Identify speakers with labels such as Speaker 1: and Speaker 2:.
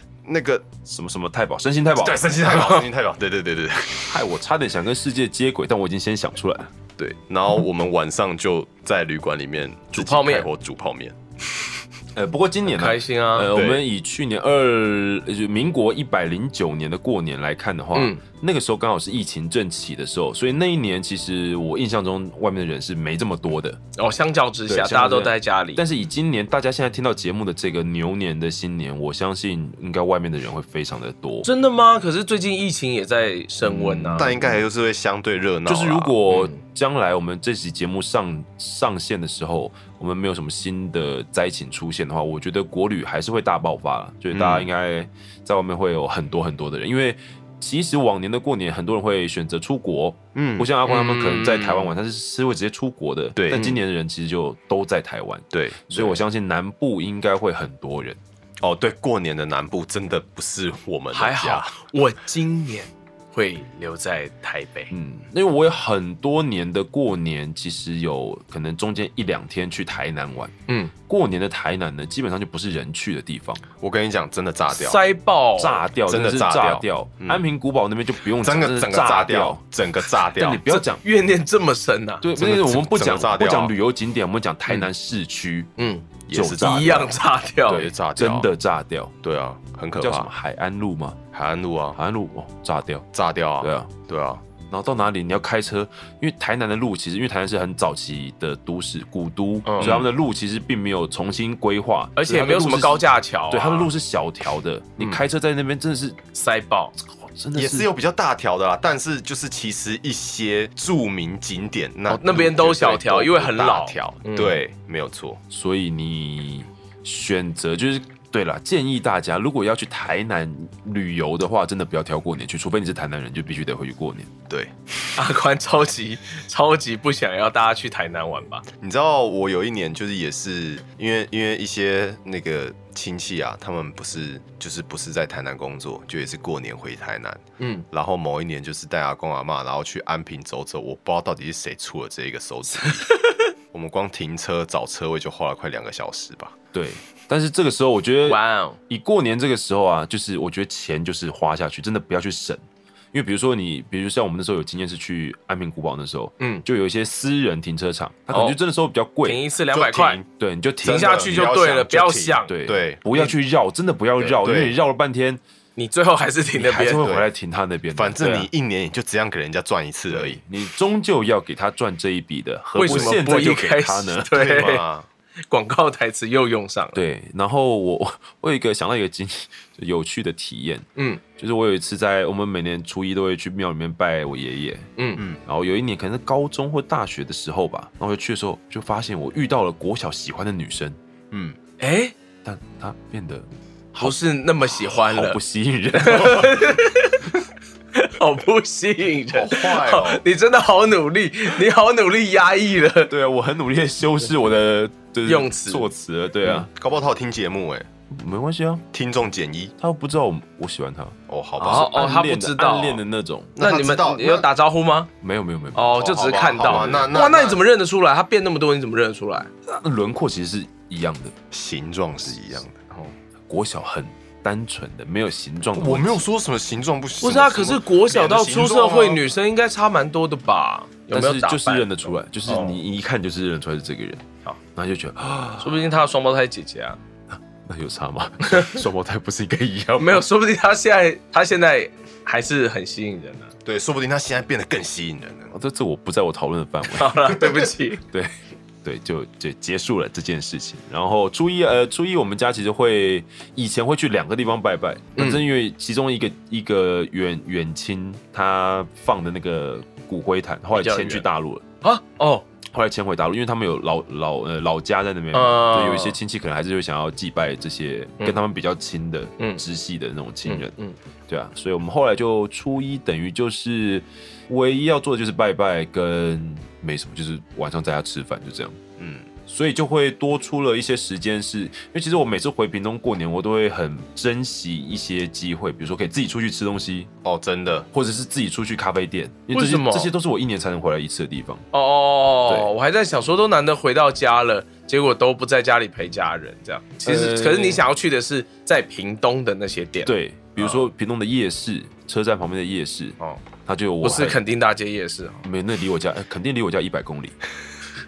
Speaker 1: 那个
Speaker 2: 什么什么太保，身心太保，
Speaker 1: 对，神奇太 保，神奇太保，对对对对对
Speaker 2: 害我差点想跟世界接轨，但我已经先想出来了。
Speaker 1: 对。然后我们晚上就在旅馆里面
Speaker 3: 煮泡面
Speaker 1: 或煮泡面。
Speaker 2: 呃，不过今年呢、
Speaker 3: 开心啊！
Speaker 2: 呃，我
Speaker 1: 对
Speaker 2: 们以去年二呃就民国一百零九年的过年来看的话，
Speaker 3: 嗯
Speaker 2: 那个时候刚好是疫情正起的时候，所以那一年其实我印象中外面的人是没这么多的。
Speaker 3: 哦，相较之
Speaker 2: 对
Speaker 3: 下，
Speaker 2: 相较
Speaker 3: 大家都
Speaker 2: 之下
Speaker 3: 待家里，
Speaker 2: 但是以今年大家现在听到节目的这个牛年的新年，我相信应该外面的人会非常的多。
Speaker 3: 真的吗？可是最近疫情也在升温啊。
Speaker 1: 但应该还就是会相对热闹啦。嗯
Speaker 2: 就是如果将来我们这期节目上上线的时候，我们没有什么新的灾情出现的话，我觉得国旅还是会大爆发啦，就是大家应该在外面会有很多很多的人，因为。其实往年的过年，很多人会选择出国，
Speaker 1: 嗯
Speaker 2: 不像阿光他们可能在台湾玩，他是是会直接出国的。
Speaker 1: 对
Speaker 2: 但今年的人其实就都在台湾，
Speaker 1: 对，
Speaker 2: 所以我相信南部应该会很多人。
Speaker 1: 哦对，过年的南部真的不是我们的
Speaker 3: 还
Speaker 1: 家
Speaker 3: 好，我今年会留在台北。
Speaker 2: 嗯，因为我有很多年的过年，其实有可能中间一两天去台南玩。
Speaker 3: 嗯，
Speaker 2: 过年的台南呢，基本上就不是人去的地方，
Speaker 1: 我跟你讲，真的炸掉，
Speaker 3: 塞爆
Speaker 2: 炸掉，
Speaker 1: 哦真的
Speaker 2: 是
Speaker 1: 炸
Speaker 2: 炸
Speaker 1: 掉嗯
Speaker 2: 安平古堡那边就不用讲，
Speaker 1: 整个
Speaker 2: 真的
Speaker 1: 整个
Speaker 2: 炸
Speaker 1: 炸掉，，整个炸
Speaker 2: 但
Speaker 1: 掉
Speaker 2: 你。不要讲，
Speaker 3: 怨念这么深啊？
Speaker 2: 对，
Speaker 1: 真的
Speaker 2: 因为我们不
Speaker 1: 整
Speaker 2: 讲
Speaker 1: 个炸
Speaker 2: 不
Speaker 1: 掉嗯
Speaker 2: 讲旅游景点，我们讲台南市区，
Speaker 3: 嗯，
Speaker 1: 也
Speaker 2: 就
Speaker 1: 是炸掉
Speaker 3: 一样炸掉。
Speaker 1: 对炸掉
Speaker 2: 真的炸掉，
Speaker 1: 对啊，很可
Speaker 2: 叫什么
Speaker 1: 怕。
Speaker 2: 海岸路吗？
Speaker 1: 海岸路啊，
Speaker 2: 海岸路哦，炸掉，
Speaker 1: 炸掉啊，
Speaker 2: 对啊，
Speaker 1: 对啊，
Speaker 2: 然后到哪里你要开车，因为台南的路其实因为台南是很早期的都市古都，所
Speaker 3: 嗯
Speaker 2: 以他们的路其实并没有重新规划，
Speaker 3: 而且也没有什么高架桥啊、
Speaker 2: 对，它的路是小条的，你开车在那边真的是，
Speaker 3: 塞爆，
Speaker 2: 哦真的
Speaker 1: 嗯也是有比较大条的啦，但是就是其实一些著名景点那
Speaker 3: 哦那边都小条
Speaker 1: 对
Speaker 3: 因为很老
Speaker 1: 大条，
Speaker 3: 嗯
Speaker 1: 对，没有错。
Speaker 2: 所以你选择就是对啦，建议大家如果要去台南旅游的话，真的不要挑过年去，除非你是台南人，就必须得回去过年。
Speaker 1: 对，
Speaker 3: 阿宽超级超级不想要大家去台南玩吧？
Speaker 1: 你知道我有一年就是也是因为因为一些那个亲戚啊，他们不是就是不是在台南工作，就也是过年回台南，
Speaker 3: 嗯，
Speaker 1: 然后某一年就是带阿公阿妈，然后去安平走走，我不知道到底是谁出了这一个馊主 意，我们光停车找车位就花了快两个小时吧。
Speaker 2: 对，但是这个时候我觉得
Speaker 3: 哇哦，
Speaker 2: 以过年这个时候啊，就是我觉得钱就是花下去，真的不要去省，因因为比如说你，比如像我们那时候有经验是去安平古堡那时候，
Speaker 3: 嗯
Speaker 2: 嗯，就有一些私人停车场，它可能就真的收的比较
Speaker 3: 停
Speaker 2: 贵，
Speaker 3: 一次两百块
Speaker 1: 就，停
Speaker 2: 对，你就停
Speaker 3: 停下去就对了，不
Speaker 1: 不
Speaker 3: 要
Speaker 1: 要
Speaker 3: 想
Speaker 1: 想，
Speaker 2: 对
Speaker 1: 对
Speaker 2: 不要去绕，真的不要绕，因
Speaker 1: 对对
Speaker 2: 为你绕了半天，
Speaker 3: 你最后还是停
Speaker 2: 你
Speaker 3: 那
Speaker 2: 还
Speaker 3: 边
Speaker 2: 是。会回来停他那边的。
Speaker 1: 反
Speaker 2: 对
Speaker 1: 正
Speaker 2: 啊
Speaker 1: 你一年也就这样给人家赚一次而已，
Speaker 2: 你终究要给他赚这一笔的，何
Speaker 3: 为
Speaker 2: 不
Speaker 3: 什么
Speaker 2: 现
Speaker 3: 不
Speaker 2: 在
Speaker 3: 一
Speaker 2: 就给
Speaker 3: 开
Speaker 2: 他
Speaker 3: 始
Speaker 2: 呢？？
Speaker 1: 对
Speaker 3: 对，
Speaker 1: 吗？
Speaker 3: 广告台词又用上了。
Speaker 2: 对，然后我 我我有一个想到一个经有趣的体验，
Speaker 3: 嗯
Speaker 2: 就是我有一次在我们每年初一都会去庙里面拜我爷爷，
Speaker 3: 嗯
Speaker 1: 嗯
Speaker 2: 然后有一年可能是高中或大学的时候吧，然后我就去的时候就发现我遇到了国小喜欢的女生，
Speaker 1: 嗯，
Speaker 3: 哎，
Speaker 2: 但她变得
Speaker 3: 不是那么喜欢
Speaker 2: 好
Speaker 3: 了
Speaker 2: 不，吸 引人，
Speaker 3: 啊好不吸引人。
Speaker 1: 好坏哦
Speaker 3: 好你真的好努力，你好努力压抑了。
Speaker 2: 对啊，我很努力的修饰我的 就是
Speaker 3: 用词嗯
Speaker 2: 措辞了，对
Speaker 3: 哦
Speaker 2: 啊，
Speaker 1: 搞不好他有听节目哎，
Speaker 2: 没关系啊，
Speaker 1: 听众减一
Speaker 2: 她又不知道我我喜欢她，
Speaker 1: 哦，好
Speaker 3: 哦
Speaker 1: 吧，
Speaker 2: 暗
Speaker 3: 她不
Speaker 2: 恋的
Speaker 3: 知道
Speaker 2: 暗恋的那种，
Speaker 1: 那他
Speaker 3: 你
Speaker 1: 知
Speaker 3: 们
Speaker 1: 道
Speaker 3: 你有
Speaker 1: 那
Speaker 3: 打招呼吗？
Speaker 2: 没有没有没有，没有
Speaker 3: 哦，就只是看
Speaker 1: 好吧好
Speaker 3: 到
Speaker 1: 吧。那那
Speaker 3: 哇，那你怎么认得出来？他变那么多，你怎么认得出来？
Speaker 2: 那轮廓其实是一样的，
Speaker 1: 形状是一样的？
Speaker 2: 国小很单纯的，没有形状的问题，
Speaker 1: 我没有说什么形状不行，
Speaker 3: 不是啊，可是国小到出社会，
Speaker 1: 女。
Speaker 3: 女生应该差蛮多的吧？啊有
Speaker 2: 但
Speaker 3: 没有
Speaker 2: 是
Speaker 3: 打扮啊
Speaker 2: 就是认得出来，就是
Speaker 3: 哦
Speaker 2: 你一看就是认得出来是这个人。
Speaker 3: 好，
Speaker 2: 然后就觉得啊，
Speaker 3: 说不定她有双胞胎姐姐啊。
Speaker 2: 那有差吗？ 双胞胎不是应该一样吗？
Speaker 3: 没有，说不定她现在她现在还是很吸引人啊。
Speaker 1: 对，说不定他现在变得更吸引人了。
Speaker 2: 哦，这这我不在我讨论的范围。
Speaker 3: 好了，对不起。
Speaker 2: 对对，就就结束了这件事情。然后初一呃，初一我们家其实会以前会去两个地方拜拜，
Speaker 3: 嗯
Speaker 2: 那正因为其中一个一个远远亲他放的那个骨灰坛，后来
Speaker 3: 比较
Speaker 2: 迁去
Speaker 3: 远
Speaker 2: 大陆了。
Speaker 3: 啊哦，
Speaker 2: 后来迁回大陆，因为他们有老老呃老家在那边嘛，
Speaker 3: 嗯
Speaker 2: 对，有一些亲戚可能还是会想要祭拜这些跟他们比较亲的、
Speaker 3: 嗯
Speaker 2: 直系的那种亲人，
Speaker 3: 嗯，
Speaker 2: 对啊，所以我们后来就初一等于就是唯一要做的就是拜拜跟没什么，就是晚上在家吃饭就这样，
Speaker 1: 嗯，
Speaker 2: 所以就会多出了一些时间是，因为其实我每次回屏东过年，我都会很珍惜一些机会，比如说可以自己出去吃东西，
Speaker 1: 哦，真的，
Speaker 2: 或者是自己出去咖啡店，因为这
Speaker 3: 为
Speaker 2: 些
Speaker 3: 什么
Speaker 2: 这些都是我一年才能回来一次的地方。
Speaker 3: 哦哦哦，
Speaker 2: 对
Speaker 3: 我还在想说，都难得回到家了，结果都不在家里陪家人，这样。其实，
Speaker 2: 呃
Speaker 3: 可是你想要去的是在屏东的那些店，，
Speaker 2: 对，比如
Speaker 3: 啊
Speaker 2: 说屏东的夜市，车站旁边的夜市，
Speaker 3: 哦，
Speaker 2: 它就有我
Speaker 3: 不是
Speaker 2: 还
Speaker 3: 垦丁大街夜市哦。
Speaker 2: 没有那离我家，呃肯定离我家一百公 里，